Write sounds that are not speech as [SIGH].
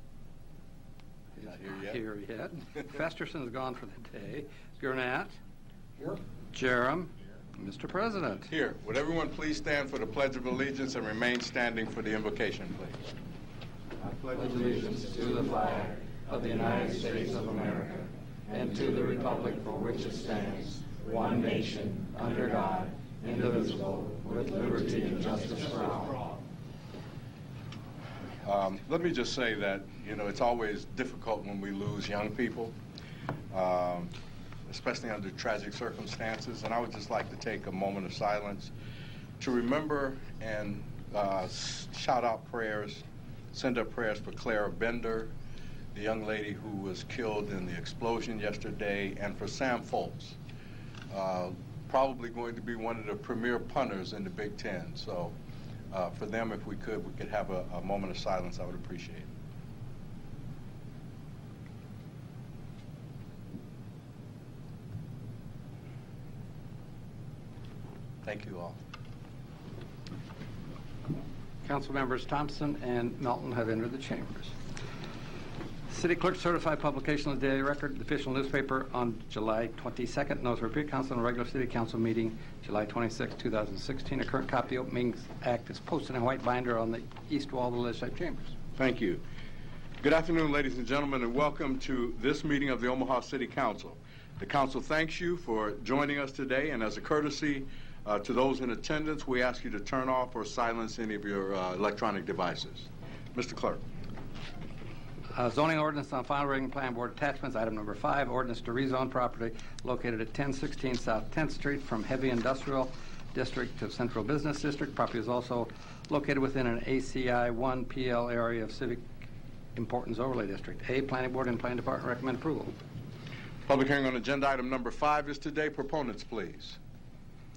is Not here not yet. here yet. [LAUGHS] Festerson is gone for the day. Gurnett. Here. Jerem. Mr. President. Here, would everyone please stand for the Pledge of Allegiance and remain standing for the invocation, please? pledge allegiance to the flag of the United States of America and to the republic for which it stands, one nation, under God, indivisible, with liberty and justice for all. Um, Let me just say that, you know, it's always difficult when we lose young people, um, especially under tragic circumstances. And I would just like to take a moment of silence to remember and uh, s- shout out prayers, send up prayers for Clara Bender, the young lady who was killed in the explosion yesterday, and for Sam Foltz, uh, probably going to be one of the premier punters in the Big Ten. So uh, for them, if we could, we could have a, a moment of silence, I would appreciate it. Thank you all. Council members Thompson and Melton have entered the chambers. City clerk certified publication of the daily record, the official newspaper on July 22nd. Notice repeat council and regular city council meeting, July 26, 2016. A current copy of the Open Meetings Act is posted in a white binder on the east wall of the legislative chambers. Thank you. Good afternoon, ladies and gentlemen, and welcome to this meeting of the Omaha City Council. The council thanks you for joining us today, and as a courtesy uh, to those in attendance, we ask you to turn off or silence any of your uh, electronic devices. Mr. Clerk. Uh, Zoning ordinance on final reading, plan board attachments, item number five, ordinance to rezone property located at 1016 South 10th Street from heavy industrial district to central business district. Property is also located within an ACI 1 PL area of civic importance overlay district. A, planning board and plan department recommend approval. Public hearing on agenda item number five is today. Proponents, please.